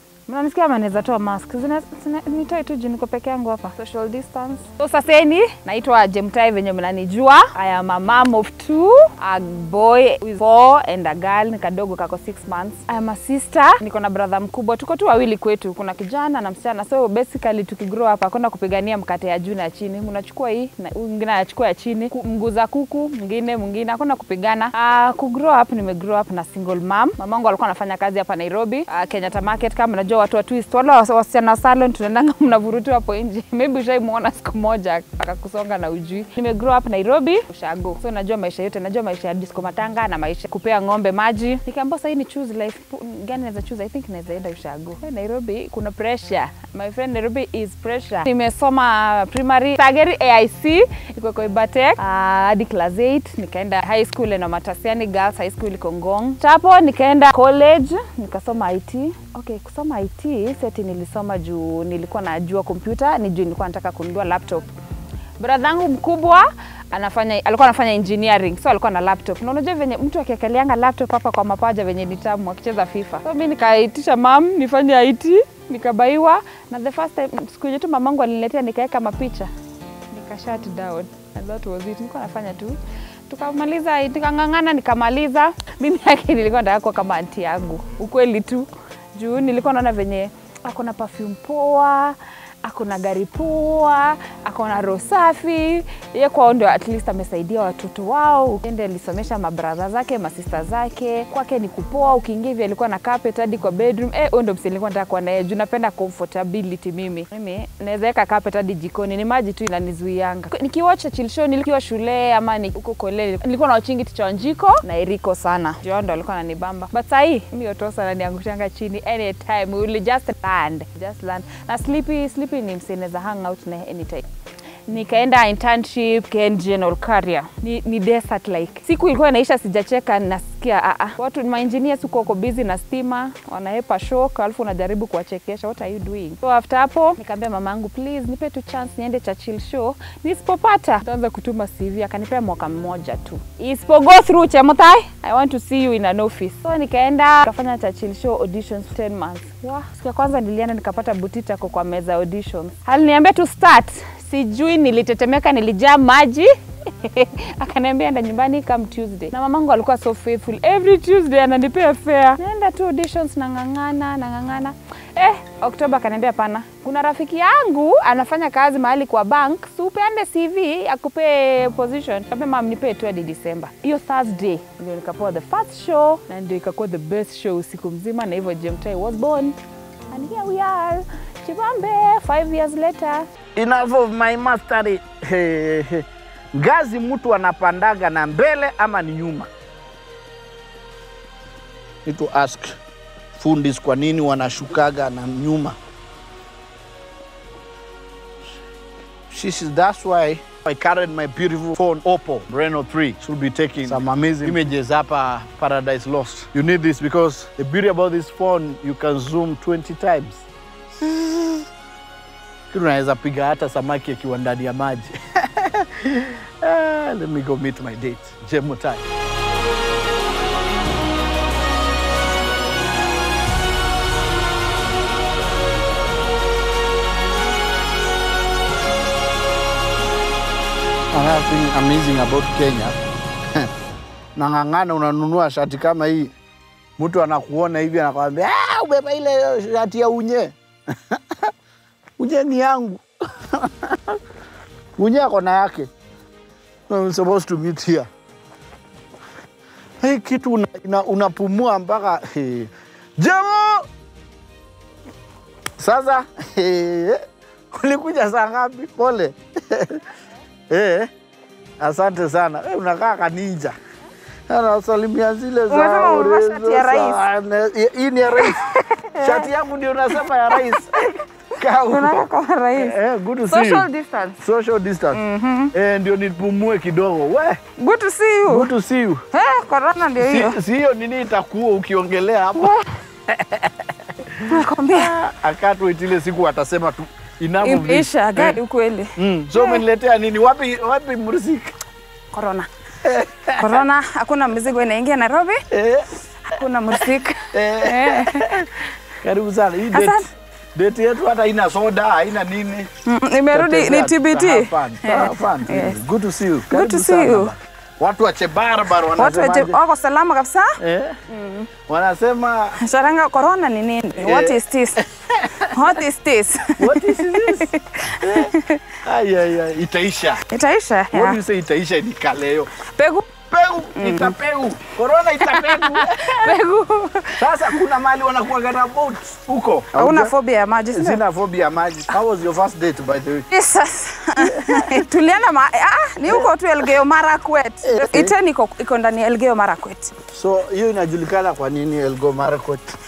mnanisikia ama naweza toa mask? Nitoe tu juu niko peke yangu hapa. Social distance. So saseni, naitwa Jemtai venye mnanijua. I am a mom of two, a boy with four and a girl ni kadogo kako six months. I am a sister, niko na brother mkubwa, tuko tu wawili kwetu, kuna kijana na msichana. So basically tukigrow up hakuna kupigania mkate ya juu na ya chini, unachukua hii na mwingine anachukua ya chini, Mguza kuku mwingine mwingine, hakuna kupigana. Uh, kugrow up, nimegrow up na single mom. Mamangu alikuwa anafanya kazi hapa Nairobi, uh, Kenyatta Market. Kama unajua watu wa twist, wala wasi- wasichana wa salon tunaendanga mnavurutu hapo nje, maybe ushaimuona siku moja akakusonga na ujui. Nime grow up Nairobi, ushago, so najua maisha yote, najua maisha ya disco matanga na maisha kupea ng'ombe maji. Nikaambiwa sasa ni choose life gani naweza choose, I think naweza enda ushago. Nairobi kuna pressure, my friend, Nairobi is pressure. Nimesoma primary Sageri AIC iko Koibatek Ibatek hadi class 8 nikaenda high school na Matasiani Girls High School iko Ngong. Chapo nikaenda college nikasoma IT. Okay, kusoma IT seti nilisoma juu nilikuwa najua kompyuta, ni juu nilikuwa nataka kununua laptop. Brother yangu mkubwa anafanya alikuwa anafanya engineering so alikuwa na laptop. Na unajua venye mtu akiekeleanga laptop hapa kwa mapaja venye ni tamu akicheza FIFA. So mi nikaitisha mam nifanye IT nikabaiwa. Na the first time siku yenye tu mamangu aliniletea nikaweka mapicha. Nika shut down. And that was it. Nilikuwa nafanya tu. Tukamaliza nikang'ang'ana nikamaliza. Mimi yake nilikuwa nataka kama anti yangu. Ukweli tu juu nilikuwa naona venye ako na perfume poa ako na gari poa ako na roho safi. Ye kwao ndio at least amesaidia watoto wao. Ende alisomesha mabradha zake masista zake. Kwake ni kupoa ukiingia hivi alikuwa na carpet hadi kwa bedroom. Eh huyo ndio msilikuwa nilikuwa nataka kuwa naye juu napenda comfortability mimi. Mimi naweza weka carpet hadi jikoni ni maji tu inanizuianga. Nikiwacha chill show nilikuwa shule ama huko koleni, nilikuwa na wachingi ticha Wanjiko na Eriko sana. Juu ndo alikuwa ananibamba. But sahii mimi otosa naniangushanga chini anytime. We will just land just land. Na sleepy sleepy ni msee hangout hang out naye anytime nikaenda internship general career Ni, ni desert like. Siku ilikuwa inaisha sijacheka nasikia a a Watu ma engineers huko wako busy na stima, wanaepa shock alafu unajaribu kuwachekesha what are you doing? So after hapo nikaambia mamangu please nipe tu chance niende Churchill show. Nisipopata nitaanza kutuma CV akanipea mwaka mmoja tu. Isipo go through Chemutai, I want to see you in an office. So nikaenda nikafanya Churchill show auditions 10 months. Wow. Siku ya kwanza nilienda nikapata butita kwa meza auditions. Aliniambia tu start. Sijui nilitetemeka, nilijaa maji akaniambia enda nyumbani come Tuesday. Na mamangu alikuwa so faithful, every Tuesday ananipea fare. Naenda tu auditions, nang'ang'ana nang'ang'ana. Eh, Oktoba akaniambia pana, kuna rafiki yangu anafanya kazi mahali kwa bank, si upeande CV akupe position. Kaambia mam, nipe tu hadi December. Hiyo Thursday ndio nikapewa the first show na ndio ikakuwa the best show usiku mzima, na hivyo Jemtai was born and here we are Chibambe five years later. enough of my mastery. Ngazi mtu anapandaga na mbele ama ni nyuma? Need to ask fundis kwa nini wanashukaga na nyuma. This is, that's why I carried my beautiful phone Oppo Reno 3. Should be taking some amazing images hapa Paradise Lost. You need this because the beauty about this phone, you can zoom 20 times. Kitu unaweza piga hata samaki akiwa ndani ya maji. Ah, Let me go meet my date, Jemutai. Another thing amazing about Kenya, nang'ang'ana, unanunua shati kama hii, mtu anakuona hivi anakwambia "Ah, ubeba ile shati ya unye unye ni yangu unye ako na yake. I'm supposed to meet here. Hii kitu una, una, unapumua mpaka hey. Jemo sasa hey, ulikuja saa ngapi? Pole Eh, asante sana. Eh, unakaa kaninja. Anasalimia zile za. Hii ni ya rais. Shati yangu ndio nasema ya rais. Eh. Social distance. Eh, ndio nipumue kidogo. We, Good to see you. good to see you. Eh, corona ndio hiyo. Si, si hiyo nini itakuwa ukiongelea hapa. Nakwambia. Akatu ile siku atasema tu enough of this. Ukweli. Mm. So umeniletea nini? Wapi wapi muziki? Corona. Corona, hakuna mizigo inaingia Nairobi, Eh, hakuna muziki. eh. Karibu sana. Hii date, date yetu hata haina soda, haina nini. Mm, Nimerudi ni TBT. Eh, fun. yes. Good to see you. Good to see you. Watu wa Chebarbar wanasemaje? wako salama kabisa. Eh? Wanasema Sharanga corona ni nini? What Eh. is this? What is this? what is this? ay, ay, ay. ai itaisha. Itaisha. What do you say itaisha ni kaleo. Pegu Pegu, itapegu. Corona itapegu. pegu. Sasa kuna mali wanakuwaga na boat huko. Hauna phobia ya maji. sio? Sina phobia ya maji. How was your first date by the way? Jesus. Tuliana ma ah, ni huko tu Elgeyo Marakwet. Iten iko iko ndani Elgeyo Marakwet. So hiyo inajulikana kwa nini Elgeyo Marakwet?